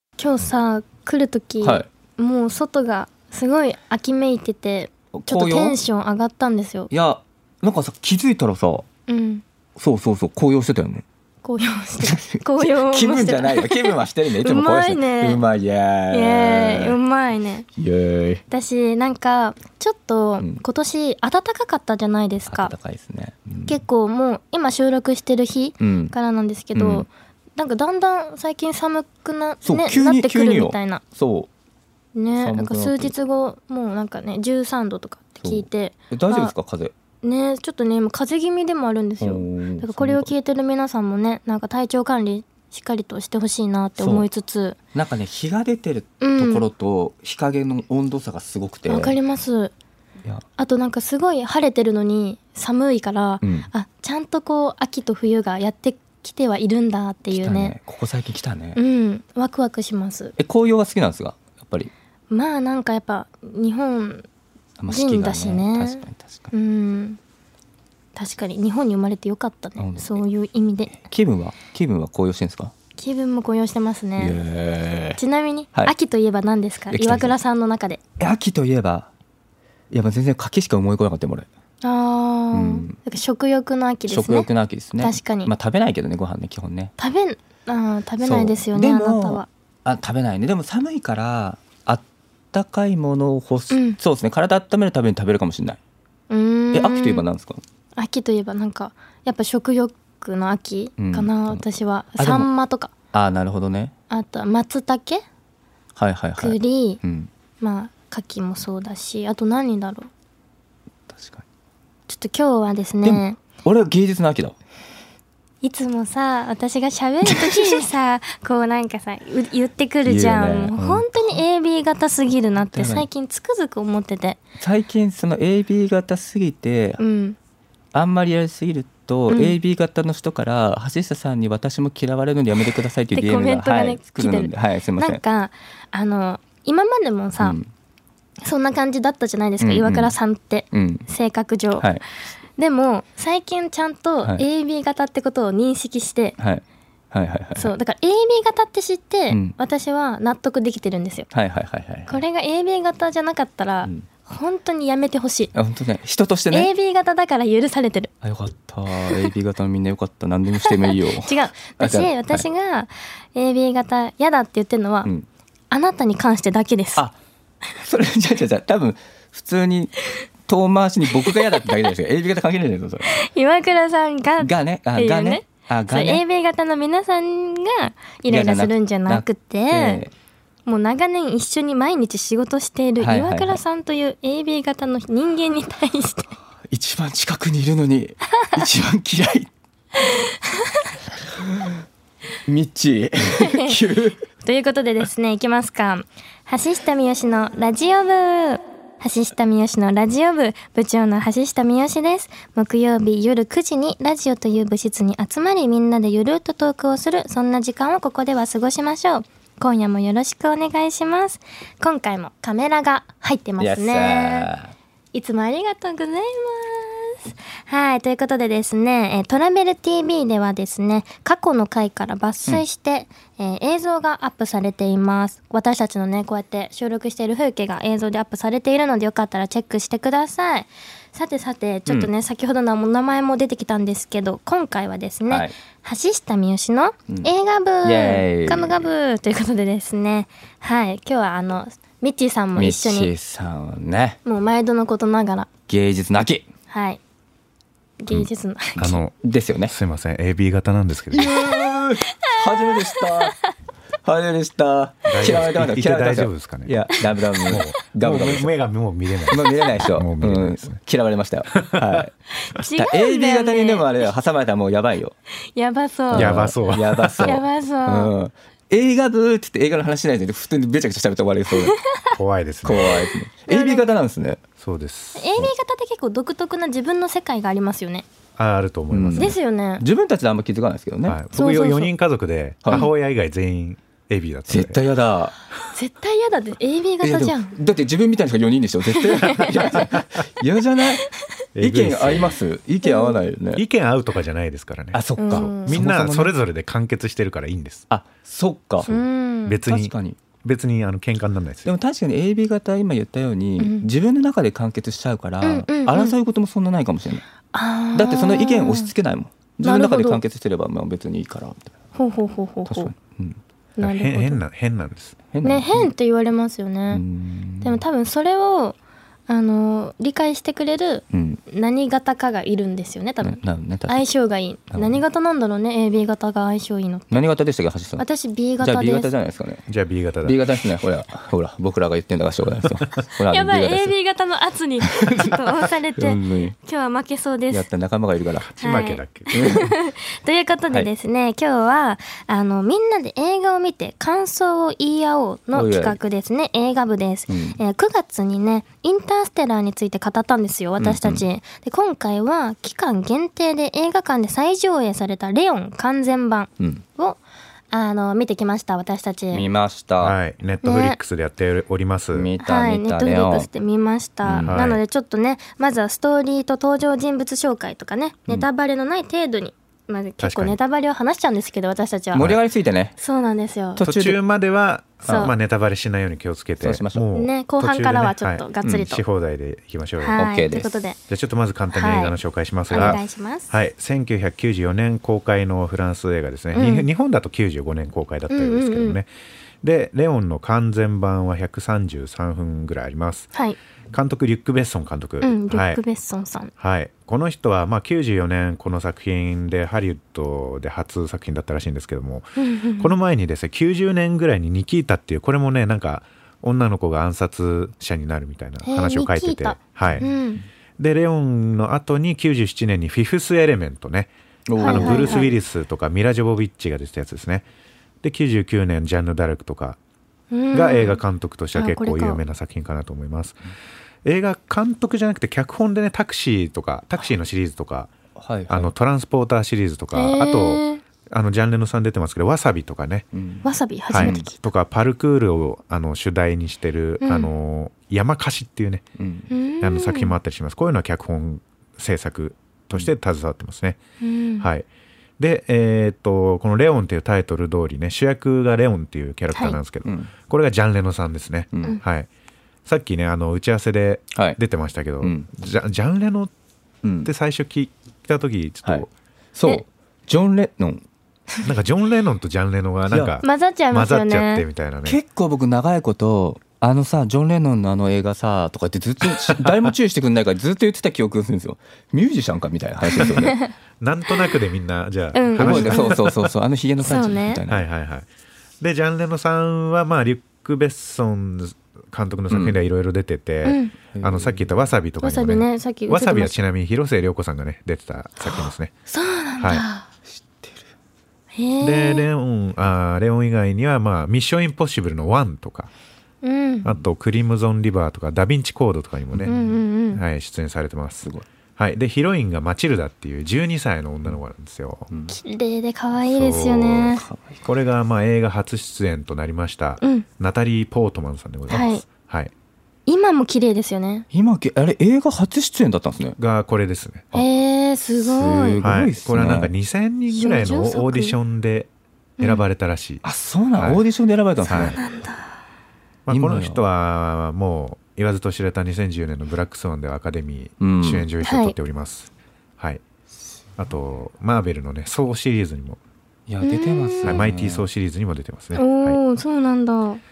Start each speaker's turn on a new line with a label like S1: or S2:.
S1: 今日さ来る時、
S2: はい
S1: もう外がすごい秋めいててちょっと
S2: 紅
S1: テ
S2: 葉
S1: ンション上がったんですよ
S2: いやなんかさ気づいたらさ
S1: うん
S2: そうそうそう紅葉してたよね
S1: 紅葉して紅 葉もして
S2: 気分じゃないよ
S1: イ
S2: 気分はしてるねいつも紅葉してる
S1: うまいね
S2: うまいイ
S1: エーイう
S2: エー
S1: まいね
S2: イイエーイ
S1: 私なんかちょっと
S2: うん
S1: 今年暖かかったじゃないですか
S2: 暖、かいですね、うん
S1: 結構もう今収録してる日
S2: うん
S1: からなんですけど、
S2: うん
S1: なんかだんだん最近寒くな,、
S2: そう
S1: ね、
S2: 急に
S1: なってく
S2: 急に
S1: る
S2: よ
S1: みたいな
S2: そう
S1: ね
S2: 寒く
S1: な
S2: なんっ
S1: か
S2: て
S1: 数日後もうなんかね13度とかって聞いて
S2: え大丈夫ですか風
S1: ねちょっとね今風邪気味でもあるんですよだからこれを
S2: い
S1: 聞いてる皆さんもねなんか体調管理しっかりとしてほしいなって思いつつ
S2: なんかね日が出てる
S1: うん
S2: ところと日陰の温度差がすごくて
S1: わかります
S2: いや
S1: あとなんかすごい晴れてるのに寒いから、
S2: うん
S1: あちゃんとこう秋と冬がやってきてはいるんだってい
S2: 来
S1: う
S2: た
S1: ね
S2: ねここ最近来たね、
S1: うんワクワクします
S2: え紅葉が好きなんですがやっぱり
S1: まあなんかやっぱ日本
S2: あんま
S1: 人だしね
S2: 確かに確か
S1: う
S2: に、
S1: ん確かに日本に生まれてよかった
S2: う
S1: ね
S2: ん
S1: そういう意味で
S2: 気分は気分は紅葉してんですか、
S1: 気分も高揚してます
S2: イエ
S1: ね
S2: ーイ
S1: ちなみに、
S2: はい
S1: 秋といえば何ですか
S2: え来た
S1: 岩倉さんの中で
S2: え秋といえばいやまあ全然柿しか思い浮かばなかったよ俺、
S1: ああ、
S2: ん
S1: なんか食欲の秋ですね
S2: 食欲の秋ですね
S1: 確かに
S2: まあ食べないけどねご飯ね基本ね
S1: 食べんあー食べないですよね
S2: そ
S1: あ
S2: うでも
S1: なたは
S2: あ食べないねでも寒いからあったかいものを欲し、
S1: うん
S2: そうですね体温めるために食べるかもしれないう
S1: ーん
S2: え秋といえば何ですか
S1: 秋といえばなんかやっぱ食欲の秋かな、
S2: うん
S1: 私は
S2: あで
S1: サ
S2: も
S1: ンマとか
S2: ああなるほどね
S1: あとは松茸
S2: はいはいはい
S1: 栗、
S2: うん
S1: まあ牡蠣もそうだしあと何だろう
S2: 確か
S1: ちょっと今日はです
S2: にでも
S1: ね
S2: 俺は芸術の秋だわ
S1: いつもさ私が喋る時に さこうなんかさう言ってくるじゃ、
S2: 言うんね
S1: もう
S2: うん
S1: 本当に AB 型すぎるなって
S2: 確かに
S1: 最近つくづく思ってて
S2: 最近その AB 型すぎて
S1: うん
S2: あんまりやりすぎると、
S1: うん
S2: AB 型の人から橋下さんに私も嫌われるのでやめてくださいっていう
S1: で
S2: DM が
S1: コメントがね
S2: はい、来る
S1: 来
S2: の
S1: て
S2: ではいすいません
S1: なんかあの今までもさ、
S2: うん
S1: そんな感じだったじゃないですか、
S2: うんうん
S1: 岩倉さんって、
S2: うん
S1: 性格上、
S2: はい
S1: でも最近ちゃんと
S2: はい
S1: AB 型ってことを認識して、
S2: はいはいはいはい
S1: そうだから AB 型って知って、
S2: うん
S1: 私は納得できてるんですよ
S2: はいはいはいはい
S1: これが AB 型じゃなかったら、
S2: うん
S1: 本当にやめてほしい、
S2: あ本当ね人としてね、
S1: AB 型だから許されてる
S2: あよかった AB 型のみんなよかった何でもしてもいい よ
S1: 違う私
S2: じゃあはい
S1: 私が AB 型嫌だって言ってるのは、
S2: うん、
S1: あなたに関してだけです
S2: あそれじゃあじゃあじゃあ多分普通に遠回しに僕が嫌だってだけじゃないですか AB 型関係ないじゃないですか そ
S1: 岩倉さんが
S2: れがねあ
S1: っていう
S2: が
S1: ね
S2: ねあ
S1: そう
S2: がね
S1: AB 型の皆さんがイライラするんじゃなく
S2: いやじ
S1: て
S2: ゃ
S1: もう長年一緒に毎日仕事している
S2: はいはい
S1: 岩
S2: はい
S1: 倉さんという AB 型の人間に対して
S2: 一番近くにいるの に一番嫌いミッ チー急
S1: ということでですね、いきますか。橋下三好のラジオ部。橋下三好のラジオ部、部長の橋下三好です。木曜日夜9時にラジオという部室に集まり、みんなでゆるっとトークをする、そんな時間をここでは過ごしましょう。今夜もよろしくお願いします。今回もカメラが入ってま
S2: いや
S1: すね。
S2: さ
S1: いつもありがとうございます。はい、ということでですね、えートラベル TV ではですね、過去の回から抜粋して、えー映像がアップされています。私たちのね、こうやって収録している風景が映像でアップされているので、よかったらチェックしてください。さてさて、ちょっとね、先ほどのお名前も出てきたんですけど、今回はですね、
S2: はい
S1: 橋下三好の映画部、
S2: イエーイ
S1: ガムガムということでですね、はい、今日はあの、ミッチーさんも
S2: ミ
S1: 一
S2: ッ
S1: 緒
S2: チ
S1: に
S2: ー、さんはね
S1: もう毎度のことながら、
S2: 芸術の秋
S1: はい。芸術の、
S3: あの、
S2: ですよね
S3: すいません、AB 型なんですけど。
S2: 初めでした。初めでした。
S3: 大丈夫
S2: 嫌われてま
S3: い
S2: す
S3: て
S2: よ。嫌わ
S3: 大
S2: れてますよ
S3: 丈夫ですかね
S2: いや、ダメダメ。ガブガブです
S3: もう目がもう見れない。
S2: もう見れないでしょ。
S3: もう見れないですね
S2: うん嫌われましたよ。はい。
S1: 違うんだ
S2: AB
S1: よ、ね。
S2: 型にでもあれよ挟まれたらもうやばいよ。
S1: やばそう。
S3: やばそう
S2: やばそう。。
S1: やばそうん
S2: 映画部って言って映画の話しないで普通にべちゃくちゃ喋って終わりそうで。
S3: 怖いです
S2: 怖い
S3: ね。
S2: ですね。AB 型なんですね。
S3: そうです。
S1: AB 型って結構独特な自分の世界がありますよね。
S3: あ、あると思います
S1: で
S3: ね。
S1: すよね。
S2: 自分たちであんま気づかないですけどね。
S3: はい、
S1: そう
S3: 僕
S1: そうそ
S3: 4
S1: う
S3: 人家族で
S2: はい
S3: 母親以外全員 AB だったの
S2: 絶
S3: で
S2: 対やだ。
S1: 絶対嫌だって、AB
S2: いや
S1: 型
S2: で
S1: じ
S2: も
S1: ゃん。
S2: だって自分みたいな人が4人でしょ。絶対嫌じゃない。嫌じゃない。意見合います意見合わないよね、
S3: 意見合うとかじゃないですからね
S2: あそっか、
S1: うん
S3: みんなそれ
S2: ぞ
S3: ぞれで完結してるからいいんです
S2: あそっか
S1: うん
S3: 別
S2: 確
S3: に
S2: かに
S3: 別にあの喧嘩にならないです
S2: で
S3: よ
S2: も確かに AB 型今言ったように、
S1: うん
S2: 自分の中で完結しちゃうから、
S1: うんうんうん
S2: 争いこともそんなないかもしれない
S1: あー
S2: だってその意見を押し付けないもん自分の中
S1: なるほど
S2: で完結してればまあ別にいいからみたい
S1: ほうほうほうほう
S2: な
S1: ほ
S2: 確かに
S1: う、
S2: うん、
S1: なるほど
S3: 変変な変なんです
S2: 変
S1: ね変っ
S2: ね
S1: て言われますよ
S2: う
S1: ね、
S2: ん
S1: でも多分それをあの理解してくれる
S2: うん
S1: 何型かがいるんですよね多分、
S2: ななね確か
S1: 相
S2: に
S1: 性がいい
S2: 多分
S1: 何型なんだろうね AB 型が相性いいの
S2: 何型でしたっけ橋さん
S1: 私 B
S2: じゃ
S1: 型
S2: あ
S1: で
S2: B
S1: す
S2: 型じゃないですかね
S3: じゃあ B 型だ
S2: B 型ですねほらほら僕らが言ってんだからしょうがないですよ ほら
S1: やばい
S2: B 型です
S1: AB 型の圧 にちょっと押されて
S2: うん
S1: 今
S2: うん
S1: 日は負けそうで
S2: や
S1: す
S2: った仲間が いるから
S3: ちまけだっけ、
S1: ということでですね、今日はあのみんなで映画を見て感想を言い合おうの
S2: おいおい
S1: 企画ですね映画部です、
S2: うん
S1: えー9月にねインターステラーについて語ったんですよ私たち、で今回は期間限定で映画館で再上映されたレオン完全版
S2: うん
S1: をあの見てきました私たち
S2: 見ました、
S3: はいネットフリックスでやっております、
S2: 見た
S1: はい、
S2: 見
S1: ネッ
S2: た
S1: トフリ
S2: レ
S1: ッ
S2: オ
S1: ク
S2: ン
S1: スで見ました、
S3: うんはい
S1: なのでちょっとねまずはストーリーと登場人物紹介とかねネタバレのない程度に、まあ、結
S3: 確か
S1: 構
S3: に
S1: ネタバレを話しちゃうんですけど私たちは
S2: 盛り上がりすぎてね
S1: そうなんですよ
S2: 途
S3: 途
S2: 中で
S3: 中までは
S1: そう
S3: あまあネタバレしないように気をつけて
S2: そうしましょう
S3: も
S1: ね後半からは
S3: 途中でね
S1: ちょっとがっつり
S3: い
S1: と
S3: うんし放題でいきましょうよ、
S1: はい、
S2: OK
S1: とい
S2: で
S1: う
S2: す
S1: ことで
S3: じゃあちょっとまず簡単に映画の紹介します
S1: お
S3: が、
S1: 願いします、
S3: はい、1994年公開のフランス映画ですね、
S1: うん
S3: に日本だと95年公開だったようですけどね、
S1: うんうんうん
S3: でレオンの完全版は133分ぐらいあります
S1: はい、
S3: 監督リュック・ベッソン監督、
S1: うん、リュ
S3: は
S1: ッ
S3: い
S1: ク・ベッソンさん、
S3: はい、この人は、まあ、94年この作品でハリウッドで初作品だったらしいんですけども、この前にですね90年ぐらいに「ニキータ」っていうこれもねなんか女の子が暗殺者になるみたいな話を書い
S1: へーニ
S3: て
S1: キ
S3: て、
S1: ータ
S3: はい
S1: うん、
S3: でレオンの後に97年に「フィフス・エレメントね」
S2: おー
S3: あ
S1: はい
S3: の
S1: はい
S3: ブルース・ウィリスとかミラ・ジョボビッチが出てたやつですねで99年ジャンヌ・ダルクとか
S1: うん
S3: が映画監督としては
S1: あ
S3: 結
S1: こ
S3: 構
S1: れか
S3: 有名な作品かなと思います映画監督じゃなくて脚本でねタクシーとかタクシーのシリーズとか
S2: はいはい
S3: あのトランスポーターシリーズとか、
S1: へー
S3: あとあのジャンルのさん出てますけどわさびとかね、
S2: うん
S1: わさび初
S3: は
S1: め
S3: い
S1: て聞い、
S3: とかパルクールをあの主題にしてる、
S1: うん
S3: あの山貸しっていうね
S2: うん
S1: た、うん
S3: あの作品もあったりしますこういうのは脚本制作として携わってますね、
S1: うん
S3: はいでえーっとこの「レオン」っていうタイトル通りね主役がレオンっていうキャラクターなんですけど、
S2: うん
S3: これがジャン・レノさんですね、
S2: うん
S3: はいさっきねあの打ち合わせで
S2: はい
S3: 出てましたけど、
S2: うん
S3: ジャジャン・レノっ
S2: うん
S3: て最初聞いた時ちょっと、
S2: はいそ
S1: え
S2: うジョン・レノン
S3: なんかジョン・レノンとジャン・レノンがなんか
S1: 混ざっちゃい
S3: 混
S1: ます
S3: ざ
S1: よ
S3: っちゃって
S1: ね
S3: みたいなね。
S2: 結構僕長いことあのさジョン・レノンのあの映画さとかってずっと 誰も注意してくんないからずっと言ってた記憶がするんですよミュージシャンかみたいな話ですよね
S3: なんとなくでみんなじゃあ
S1: うん
S2: 覚
S3: 話し
S2: え
S3: てた
S2: そうそうそうそうあのヒゲの感じ
S1: そう
S2: み
S1: ね
S2: たいな、
S3: はいはいはい。でジャン・レノさんはまあリュック・ベッソン監督の作品ではいろいろ出てて、あのさっき言った「わさび」とか
S1: わ
S3: にも
S1: さびねさっき映ってま
S3: わ
S1: した
S3: さびはちなみに広末涼子さんがね出てた作品ですね。
S1: そうなんだ、
S3: は
S1: 知ってるへ
S3: で
S1: え
S3: レオンあーレオン以外には、まあ「ミッション・インポッシブル」の「ワン」とか
S1: うん
S3: あと「クリムゾン・リバー」とか「ダ・ヴィンチ・コード」とかにもね、
S1: うんうん
S3: はい、出演されてます。
S2: すごい
S3: はい、でヒロインがマチルダっていう12歳の女の子なんですよ。
S1: 綺麗で可愛いですよね
S3: そうこれがまあ映画初出演となりました、
S1: うん
S3: ナタリー・ポートマンさんでございます。はい
S1: 今も綺麗ですよね
S2: 今けあれ映画初出演だったんですね
S3: がこれですね。
S1: えー、すご
S2: す
S1: い
S2: ごい
S3: は
S2: っ
S3: い、
S2: すね
S3: これはなんか2000人ぐらいの
S1: 表情作
S3: オーディションで選ばれたらしい。
S2: あそうな
S3: は
S2: ん
S3: い
S2: オーディションで選ばれたんですね、
S3: はいまあ、
S2: 今
S3: こ
S2: や
S3: の人はもう言わずと知れた2010年の「ブラックスワン」ではアカデミ
S2: うん
S3: ー主演女優賞を取っております。はい、あとマーベルのね「ソー」シリーズにも、
S2: いや出てますよ
S3: は
S2: ね
S3: いマイティー・ソーシリーズにも出てますね。はい
S1: おお、そうなんだ。は